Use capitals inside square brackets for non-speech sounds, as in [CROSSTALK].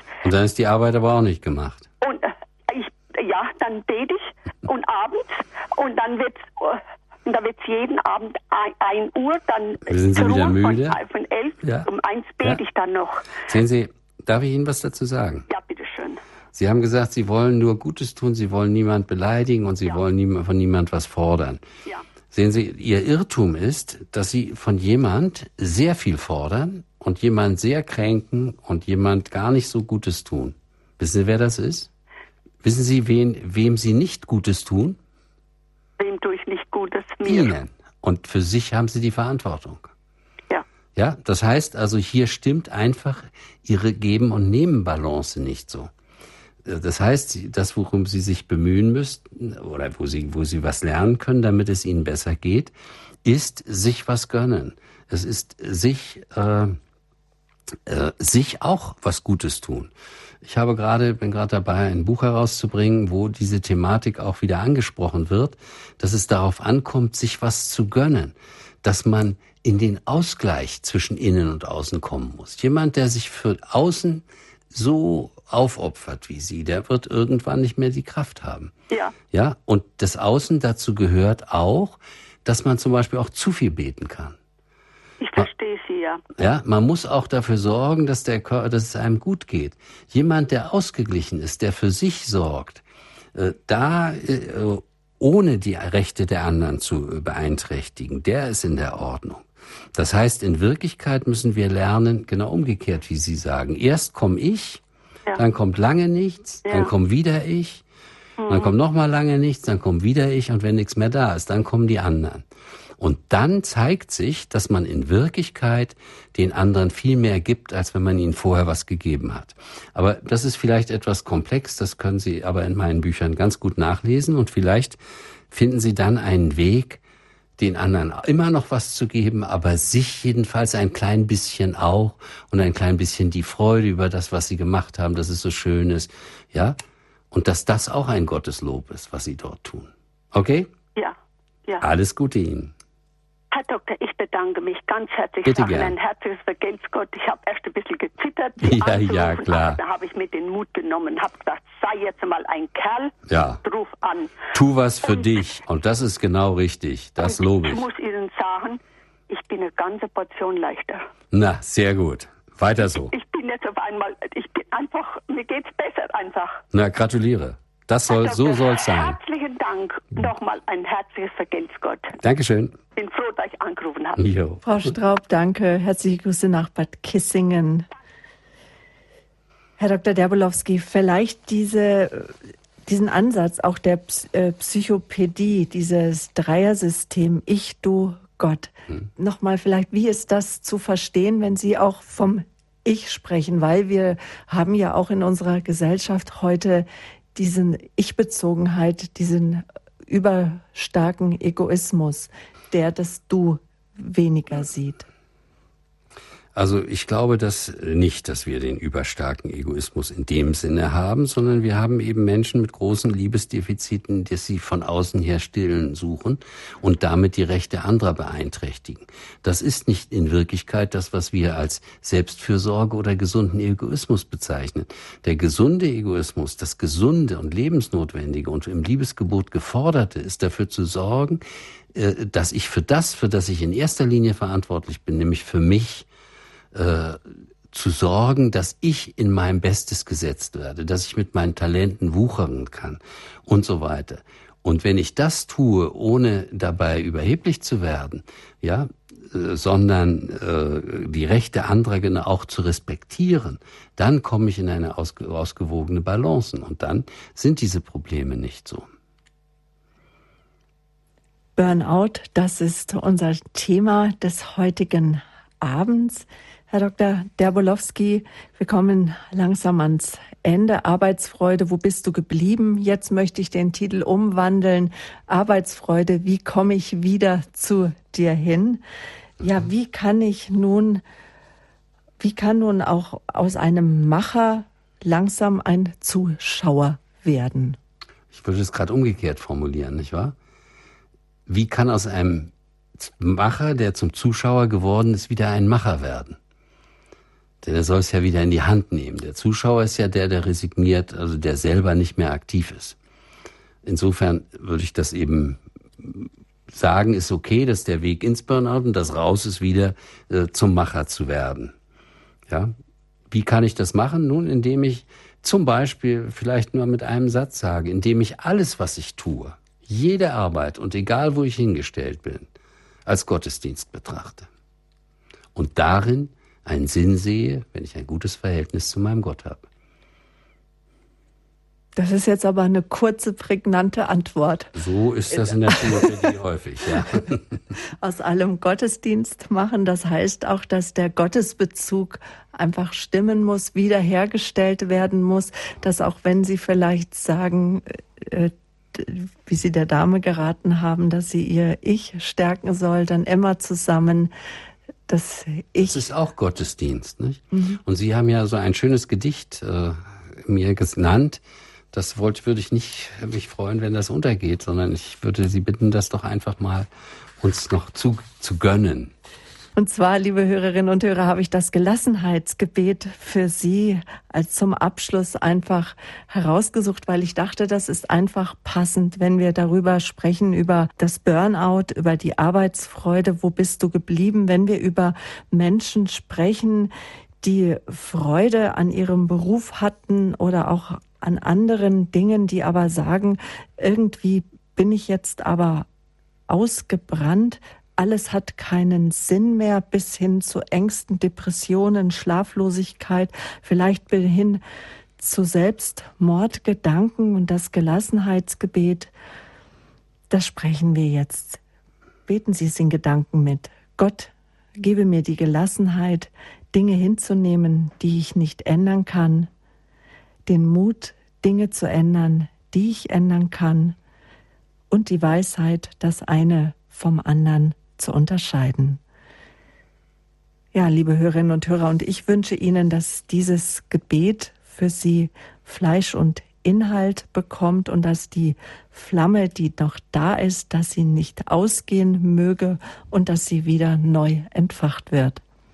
Und dann ist die Arbeit aber auch nicht gemacht. Und äh, ich, ja, dann bete ich und abends und dann wird äh, und da wird es jeden Abend ein, ein Uhr, dann sind Sie wieder müde? Von, von elf ja. um eins bete ja. ich dann noch. Sehen Sie, darf ich Ihnen was dazu sagen? Ja, bitteschön. Sie haben gesagt, Sie wollen nur Gutes tun, Sie wollen niemand beleidigen und Sie ja. wollen nie, von niemand was fordern. Ja. Sehen Sie, Ihr Irrtum ist, dass Sie von jemand sehr viel fordern und jemand sehr kränken und jemand gar nicht so Gutes tun. Wissen Sie, wer das ist? Wissen Sie, wen, wem Sie nicht Gutes tun? Wem tue ich nicht Gutes? Mir. Ihnen. Und für sich haben Sie die Verantwortung. Ja. Ja, das heißt also, hier stimmt einfach Ihre Geben- und Nehmen-Balance nicht so. Das heißt, das, worum Sie sich bemühen müssten oder wo Sie, wo Sie was lernen können, damit es Ihnen besser geht, ist sich was gönnen. Es ist sich, äh, äh, sich auch was Gutes tun. Ich habe gerade, bin gerade dabei, ein Buch herauszubringen, wo diese Thematik auch wieder angesprochen wird, dass es darauf ankommt, sich was zu gönnen, dass man in den Ausgleich zwischen innen und außen kommen muss. Jemand, der sich für außen so aufopfert wie sie, der wird irgendwann nicht mehr die Kraft haben. Ja. Ja, und das Außen dazu gehört auch, dass man zum Beispiel auch zu viel beten kann. Ja. Ja, man muss auch dafür sorgen, dass, der, dass es einem gut geht. Jemand, der ausgeglichen ist, der für sich sorgt, äh, da äh, ohne die Rechte der anderen zu beeinträchtigen, der ist in der Ordnung. Das heißt, in Wirklichkeit müssen wir lernen, genau umgekehrt, wie Sie sagen. Erst komme ich, ja. dann kommt lange nichts, ja. dann kommt wieder ich, mhm. dann kommt noch mal lange nichts, dann kommt wieder ich und wenn nichts mehr da ist, dann kommen die anderen. Und dann zeigt sich, dass man in Wirklichkeit den anderen viel mehr gibt, als wenn man ihnen vorher was gegeben hat. Aber das ist vielleicht etwas komplex, das können Sie aber in meinen Büchern ganz gut nachlesen und vielleicht finden Sie dann einen Weg, den anderen immer noch was zu geben, aber sich jedenfalls ein klein bisschen auch und ein klein bisschen die Freude über das, was sie gemacht haben, dass es so schön ist, ja? Und dass das auch ein Gotteslob ist, was sie dort tun. Okay? Ja, ja. Alles Gute Ihnen. Herr Doktor, ich bedanke mich ganz herzlich. Bitte gerne. ein herzliches Vergelt's Gott. Ich habe erst ein bisschen gezittert. Ja, ja, klar. Da habe ich mir den Mut genommen, habe gesagt, sei jetzt mal ein Kerl, ja. ruf an. Tu was für und, dich. Und das ist genau richtig. Das lobe ich. Ich muss Ihnen sagen, ich bin eine ganze Portion leichter. Na, sehr gut. Weiter so. Ich, ich bin jetzt auf einmal, ich bin einfach, mir geht's besser einfach. Na, gratuliere. Das soll, so soll es sein. Herzlichen Dank. Nochmal ein herzliches Vergelt's Gott. Dankeschön. Ich bin froh, dass ich angerufen habe. Jo. Frau Straub, danke. Herzliche Grüße nach Bad Kissingen. Herr Dr. Derbolowski, vielleicht diese, diesen Ansatz auch der äh, Psychopädie, dieses Dreiersystem Ich, Du, Gott. Hm. Nochmal vielleicht, wie ist das zu verstehen, wenn Sie auch vom Ich sprechen? Weil wir haben ja auch in unserer Gesellschaft heute diesen Ich-Bezogenheit, diesen überstarken Egoismus, der das Du weniger sieht. Also ich glaube das nicht, dass wir den überstarken Egoismus in dem Sinne haben, sondern wir haben eben Menschen mit großen Liebesdefiziten, die sie von außen her stillen suchen und damit die Rechte anderer beeinträchtigen. Das ist nicht in Wirklichkeit das, was wir als Selbstfürsorge oder gesunden Egoismus bezeichnen. Der gesunde Egoismus, das gesunde und lebensnotwendige und im Liebesgebot geforderte, ist dafür zu sorgen, äh, dass ich für das, für das ich in erster Linie verantwortlich bin, nämlich für mich, äh, zu sorgen, dass ich in mein Bestes gesetzt werde, dass ich mit meinen Talenten wuchern kann und so weiter. Und wenn ich das tue, ohne dabei überheblich zu werden, ja, äh, sondern äh, die Rechte anderer auch zu respektieren, dann komme ich in eine ausge ausgewogene Balance und dann sind diese Probleme nicht so. Burnout, das ist unser Thema des heutigen Abends. Herr Dr. Derbolowski, wir kommen langsam ans Ende. Arbeitsfreude, wo bist du geblieben? Jetzt möchte ich den Titel umwandeln. Arbeitsfreude, wie komme ich wieder zu dir hin? Ja, wie kann ich nun, wie kann nun auch aus einem Macher langsam ein Zuschauer werden? Ich würde es gerade umgekehrt formulieren, nicht wahr? Wie kann aus einem Macher, der zum Zuschauer geworden ist, wieder ein Macher werden? Denn er soll es ja wieder in die Hand nehmen. Der Zuschauer ist ja der, der resigniert, also der selber nicht mehr aktiv ist. Insofern würde ich das eben sagen, ist okay, dass der Weg ins Burnout und das raus ist, wieder äh, zum Macher zu werden. Ja, wie kann ich das machen? Nun, indem ich zum Beispiel vielleicht nur mit einem Satz sage, indem ich alles, was ich tue, jede Arbeit und egal wo ich hingestellt bin, als Gottesdienst betrachte. Und darin einen Sinn sehe, wenn ich ein gutes Verhältnis zu meinem Gott habe. Das ist jetzt aber eine kurze, prägnante Antwort. So ist das in der Theologie [LAUGHS] häufig, ja. [LAUGHS] Aus allem Gottesdienst machen, das heißt auch, dass der Gottesbezug einfach stimmen muss, wiederhergestellt werden muss, dass auch wenn Sie vielleicht sagen, äh, wie Sie der Dame geraten haben, dass sie ihr Ich stärken soll, dann immer zusammen das Ich. Das ist auch Gottesdienst, nicht? Mhm. Und Sie haben ja so ein schönes Gedicht äh, mir genannt. Das wollte, würde ich nicht mich freuen, wenn das untergeht, sondern ich würde Sie bitten, das doch einfach mal uns noch zu, zu gönnen. Und zwar, liebe Hörerinnen und Hörer, habe ich das Gelassenheitsgebet für Sie als zum Abschluss einfach herausgesucht, weil ich dachte, das ist einfach passend, wenn wir darüber sprechen, über das Burnout, über die Arbeitsfreude, wo bist du geblieben, wenn wir über Menschen sprechen, die Freude an ihrem Beruf hatten oder auch an anderen Dingen, die aber sagen, irgendwie bin ich jetzt aber ausgebrannt, alles hat keinen Sinn mehr, bis hin zu Ängsten, Depressionen, Schlaflosigkeit, vielleicht bis hin zu Selbstmordgedanken und das Gelassenheitsgebet. Das sprechen wir jetzt. Beten Sie es in Gedanken mit. Gott, gebe mir die Gelassenheit, Dinge hinzunehmen, die ich nicht ändern kann, den Mut, Dinge zu ändern, die ich ändern kann, und die Weisheit, das eine vom anderen zu unterscheiden. Ja, liebe Hörerinnen und Hörer, und ich wünsche Ihnen, dass dieses Gebet für Sie Fleisch und Inhalt bekommt und dass die Flamme, die noch da ist, dass sie nicht ausgehen möge und dass sie wieder neu entfacht wird.